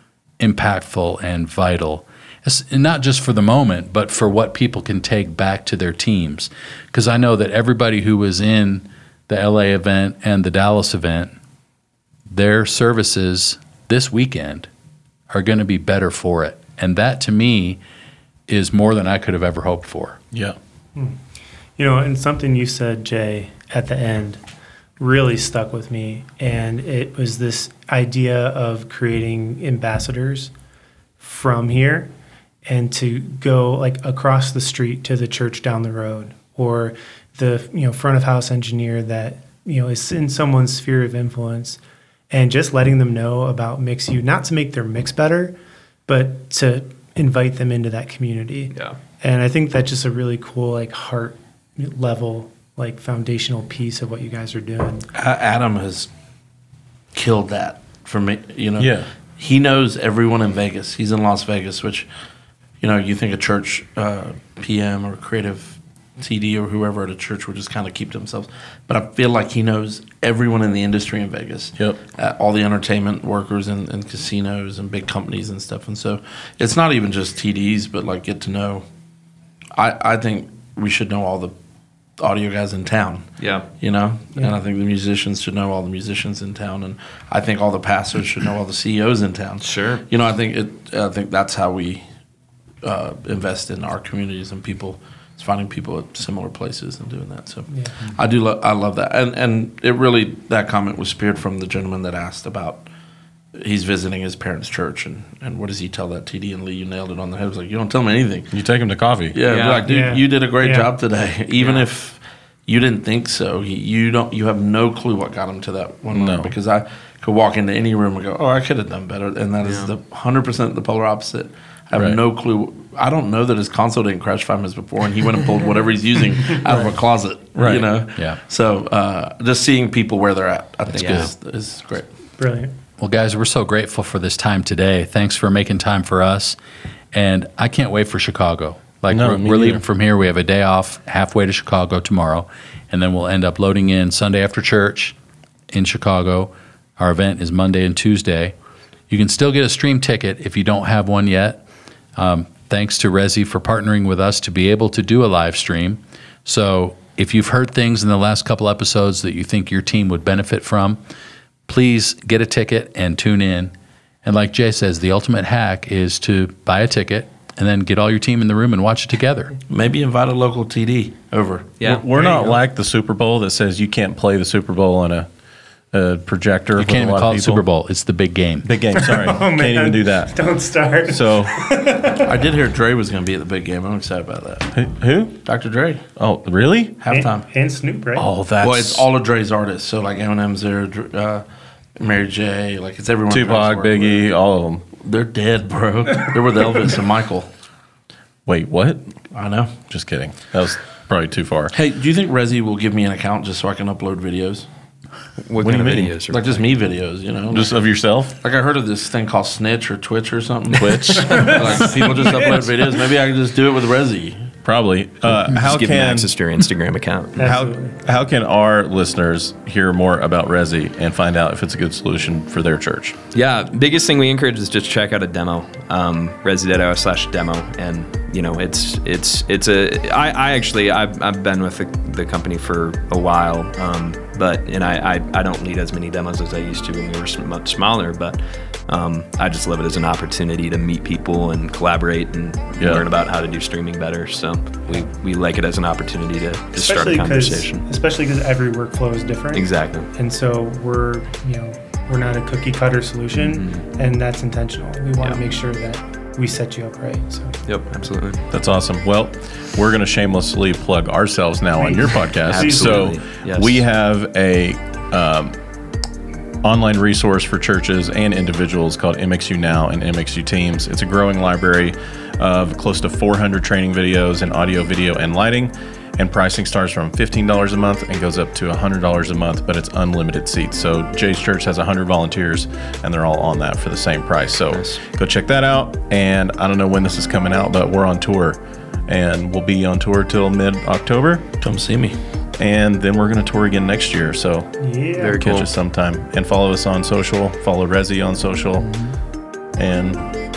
impactful and vital. It's and not just for the moment, but for what people can take back to their teams. Because I know that everybody who was in the LA event and the Dallas event, their services this weekend are going to be better for it. And that to me is more than I could have ever hoped for. yeah. You know, and something you said, Jay, at the end really stuck with me. And it was this idea of creating ambassadors from here and to go like across the street to the church down the road or the you know front of house engineer that you know is in someone's sphere of influence and just letting them know about mix you not to make their mix better but to invite them into that community Yeah. and I think that's just a really cool, like heart level, like foundational piece of what you guys are doing. A- Adam has killed that for me. You know, Yeah. he knows everyone in Vegas. He's in Las Vegas, which you know you think a church uh, PM or creative TD or whoever at a church would just kind of keep to themselves, but I feel like he knows everyone in the industry in Vegas. Yep. Uh, all the entertainment workers and, and casinos and big companies and stuff, and so it's not even just TDs, but like get to know. I I think we should know all the audio guys in town Yeah. you know and i think the musicians should know all the musicians in town and i think all the pastors should know all the ceos in town Sure. you know i think it i think that's how we uh, invest in our communities and people it's finding people at similar places and doing that so i do lo- i love that and and it really that comment was speared from the gentleman that asked about he's visiting his parents church and and what does he tell that td and lee you nailed it on the head I was like you don't tell me anything You take him to coffee. yeah, Yeah. be like dude, Yeah. you did a great Yeah. job today. Even if you didn't think so, you- you don't. You have no clue what got him to that one. No. No. because I could walk into any room and go, "Oh, I could have done better," and that is the hundred percent the polar opposite. I have Right. no clue. I don't know that his console didn't crash five minutes before, and he went and pulled whatever he's using out of a closet. You Right. know. Yeah. So uh, just seeing people where they're at, I think good. is, is great. Brilliant. Well, guys, we're so grateful for this time today. Thanks for making time for us. And I can't wait for Chicago. Like, No, we're, me we're leaving neither. from here. We have a day off halfway to Chicago tomorrow. And then we'll end up loading in Sunday after church in Chicago. Our event is Monday and Tuesday. You can still get a stream ticket if you don't have one yet. Um, thanks to Resi for partnering with us to be able to do a live stream. So if you've heard things in the last couple episodes that you think your team would benefit from, please get a ticket and tune in. And like Jay says, the ultimate hack is to buy a ticket and then get all your team in the room and watch it together. Maybe invite a local TD over. Yeah. We're, we're not like the Super Bowl that says you can't play the Super Bowl on a, a projector. You with a can't even lot of call it people. Super Bowl. Oh, It's the big game. Big game. Sorry, can't even do that. Don't start. So I did hear Dre was going to be at the big game. I'm excited about that. who- who? Dr. Dre, Oh, really? halftime. and, and Snoop, right? Oh, that's well, it's all of Dre's artists. So like Eminem's there, Dr- uh, Mary J. Like it's everyone. Tupac, Dre's worked with. Biggie, all of them. They're dead, bro. They're with Elvis and Michael. Wait, what? I know. Just kidding. That was probably too far. Hey, do you think Resi will give me an account just so I can upload videos? What, What do kind you of mean? videos? Are Like just me videos, you know. Just of yourself? Like I heard of this thing called Snitch or Twitch or something. Twitch. like people just upload videos. Maybe I can just do it with Resi. Probably. Uh, how just give them can access to your Instagram account. how, how can our listeners hear more about Resi and find out if it's a good solution for their church? Yeah, biggest thing we encourage is just check out a demo, um, residetto slash demo, and you know it's it's it's a I, I actually I've, I've been with the, the company for a while, um, but and I, I I don't lead as many demos as I used to when we were sm- much smaller, but um, I just love it as an opportunity to meet people and collaborate and Yeah. learn about how to do streaming better. So we we like it as an opportunity to, to start especially a because conversation. especially because every workflow is different. Exactly. And so we're you know we're not a cookie cutter solution, and that's intentional. We want to Mm-hmm. Yeah. make sure that we set you up right. So Yep. Absolutely. That's awesome. Well, we're going to shamelessly plug ourselves now on your podcast. Absolutely. So Yes. we have a um, online resource for churches and individuals called MXU Now and MXU Teams. It's a growing library of close to 400 training videos in audio, video, and lighting. And pricing starts from $15 a month and goes up to $100 a month, but it's unlimited seats. So Jay's Church has 100 volunteers, and they're all on that for the same price. So go check that out. And I don't know when this is coming out, but we're on tour, and we'll be on tour till mid October, Come see me. and then we're going to tour again next year. So yeah, Very catch cool. us sometime and follow us on social follow resi on social and